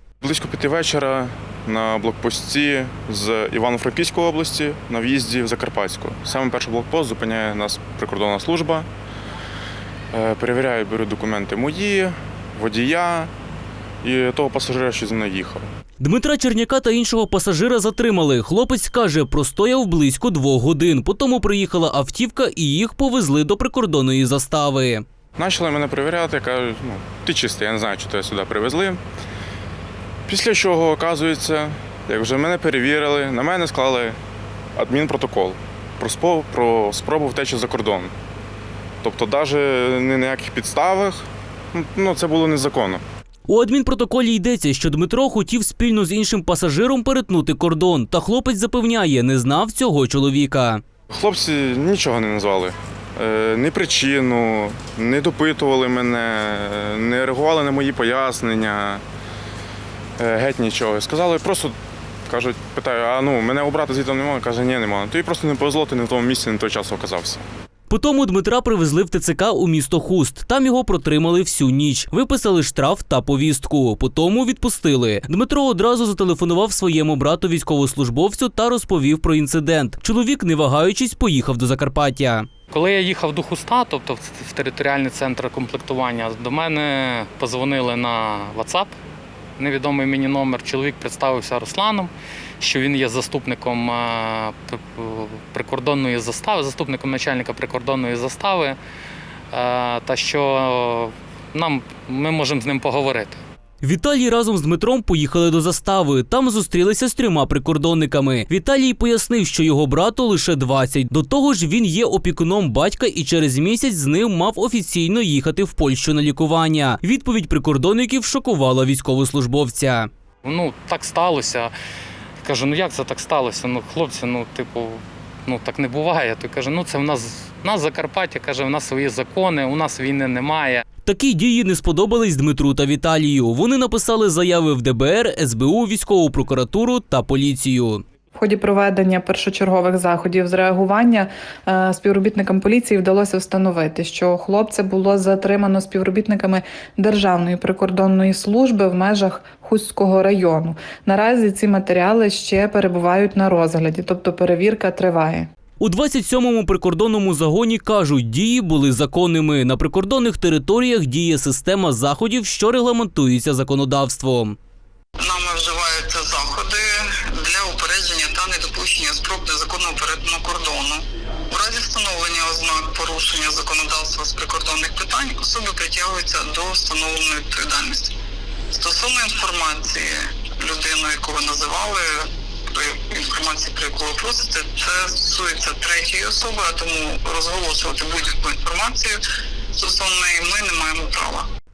Близько п'яти вечора на блокпості з Івано-Франківської області на в'їзді в Закарпатську. Саме перший блокпост зупиняє нас прикордонна служба. Е, Перевіряють, беруть документи мої, водія і того пасажира, що зі мною їхав. Дмитра Черняка та іншого пасажира затримали. Хлопець каже, простояв близько двох годин. Потім приїхала автівка і їх повезли до прикордонної застави. Почали мене перевіряти, кажуть, ну, ти чистий, я не знаю, чи тебе сюди привезли. Після чого, оказується, як вже мене перевірили, на мене склали адмінпротокол про, спо- про спробу втечі за кордон. Тобто, навіть ні на яких підставах ну, це було незаконно. У адмінпротоколі йдеться, що Дмитро хотів спільно з іншим пасажиром перетнути кордон, та хлопець запевняє, не знав цього чоловіка. Хлопці нічого не назвали. Е, Ні причину, не допитували мене, е, не реагували на мої пояснення. Е, Геть нічого. Сказали, просто кажуть, питаю, а ну мене обрати звідти немає? Каже, ні, немає. Тобі просто не повезло, ти не в тому місці не в той час оказався. Потому Дмитра привезли в ТЦК у місто Хуст. Там його протримали всю ніч, виписали штраф та повістку. Потому відпустили. Дмитро одразу зателефонував своєму брату військовослужбовцю та розповів про інцидент. Чоловік, не вагаючись, поїхав до Закарпаття. Коли я їхав до Хуста, тобто в територіальний центр комплектування, до мене позвонили на WhatsApp, невідомий мені номер. Чоловік представився Русланом, що він є заступником е, прикордонної застави, заступником начальника прикордонної застави, е, та що нам ми можемо з ним поговорити. Віталій разом з Дмитром поїхали до застави. Там зустрілися з трьома прикордонниками. Віталій пояснив, що його брату лише 20. До того ж, він є опікуном батька і через місяць з ним мав офіційно їхати в Польщу на лікування. Відповідь прикордонників шокувала військовослужбовця. Ну, так сталося. Кажу, ну як це так сталося? Ну, хлопці, ну, типу, ну так не буває. Той каже, ну це в нас, в нас Закарпаття, каже, в нас свої закони, у нас війни немає. Такі дії не сподобались Дмитру та Віталію. Вони написали заяви в ДБР, СБУ, військову прокуратуру та поліцію. В ході проведення першочергових заходів з реагування е, співробітникам поліції вдалося встановити, що хлопця було затримано співробітниками Державної прикордонної служби в межах Хустського району. Наразі ці матеріали ще перебувають на розгляді, тобто перевірка триває. У 27-му прикордонному загоні кажуть, дії були законними. На прикордонних територіях діє система заходів, що регламентується законодавством. Нами вживаються заходи для упередження та недопущення спроб незаконного перетину кордону. У разі встановлення ознак порушення законодавства з прикордонних питань особи притягуються до встановленої відповідальності. Стосовно інформації, людину, яку ви називали, інформацію, про яку ви просите, це стосується третьої особи, а тому розголошувати будь-яку інформацію стосовно неї ми не маємо права.